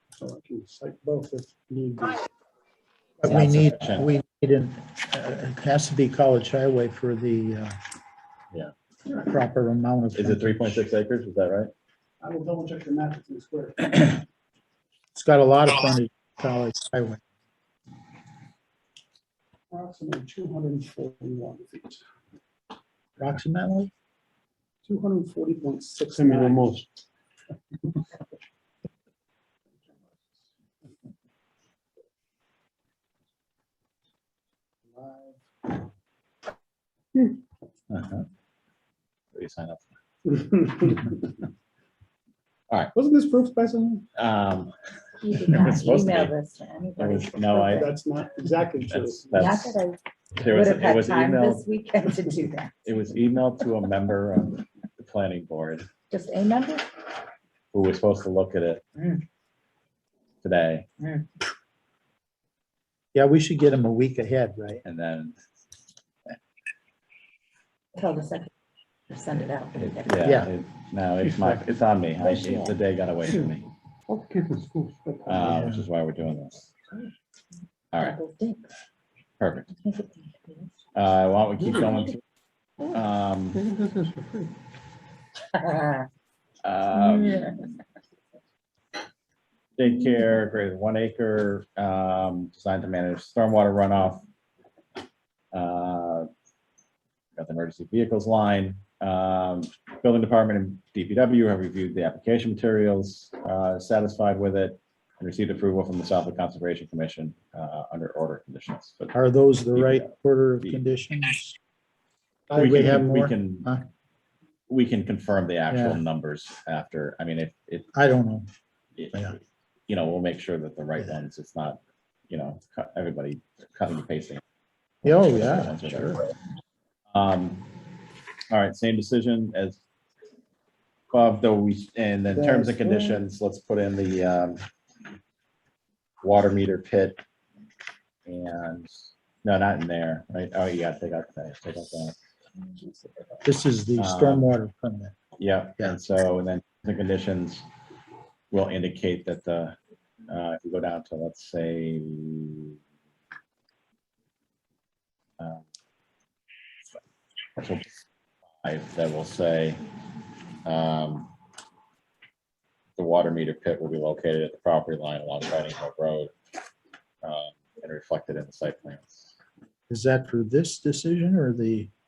So I can cite both if need be. But we need, That's sufficient. we need, an- uh, it has to be College Highway for the uh, Yeah. proper amount of. Is it three point six acres? Is that right? I will double check your map if it's square. It's got a lot of frontage, College Highway. Approximately 241 feet. Approximately? Two hundred and forty point six Send me the nine. most. Uh-huh. What do you sign up? Wasn't All right. this proof by someone? for? Um, You It was did not supposed to email be. this to It anybody. was- no, I- That's not exactly true. that's, Not that's, that I there would was, have it had was time emailed, this weekend to do that. it was emailed to a member of the planning board Just a number? who was supposed to look at it Mm. today, Yeah, we should get them a week ahead, right? and then, Tell the second, send it out. it- Yeah. yeah, it- no, it's my, it's on me. I- it- The day got away from me, All kids in school. spend time. uh, which is why we're doing this. All right, Double dicks. perfect. Uh, why don't we keep going? Mm. through? They Um, can do this for free. um, Yeah. daycare greater than one acre, um, designed to manage stormwater runoff. Uh, Got the emergency vehicles line, um, building department and DPW have reviewed the application materials, uh, satisfied with it. And received approval from the Southwood Conservation Commission, uh, under order conditions. But Are those the right Yeah. order of Yeah. conditions? we Do we can- have We more? Huh? can, we can confirm the actual Yeah. numbers after, I mean, if, if I don't know. Yeah. it- you know, we'll make sure that the right ones, it's not, you know, cut- everybody cutting and pasting. Oh, yeah, sure. Um, all right, same decision as above, though we, and then terms and That's right. conditions, let's put in the, um, water meter pit. And, no, not in there, right? Oh, yeah, take out that, take out that. This is the Uh, stormwater permit. Yeah, Yeah. and so, and then the conditions will indicate that the, uh, if you go down to, let's say, uh, so five, that will say, um, the water meter pit will be located at the property line along Vining Hill Road, um, and reflected in the site plans. Is that for this decision or the?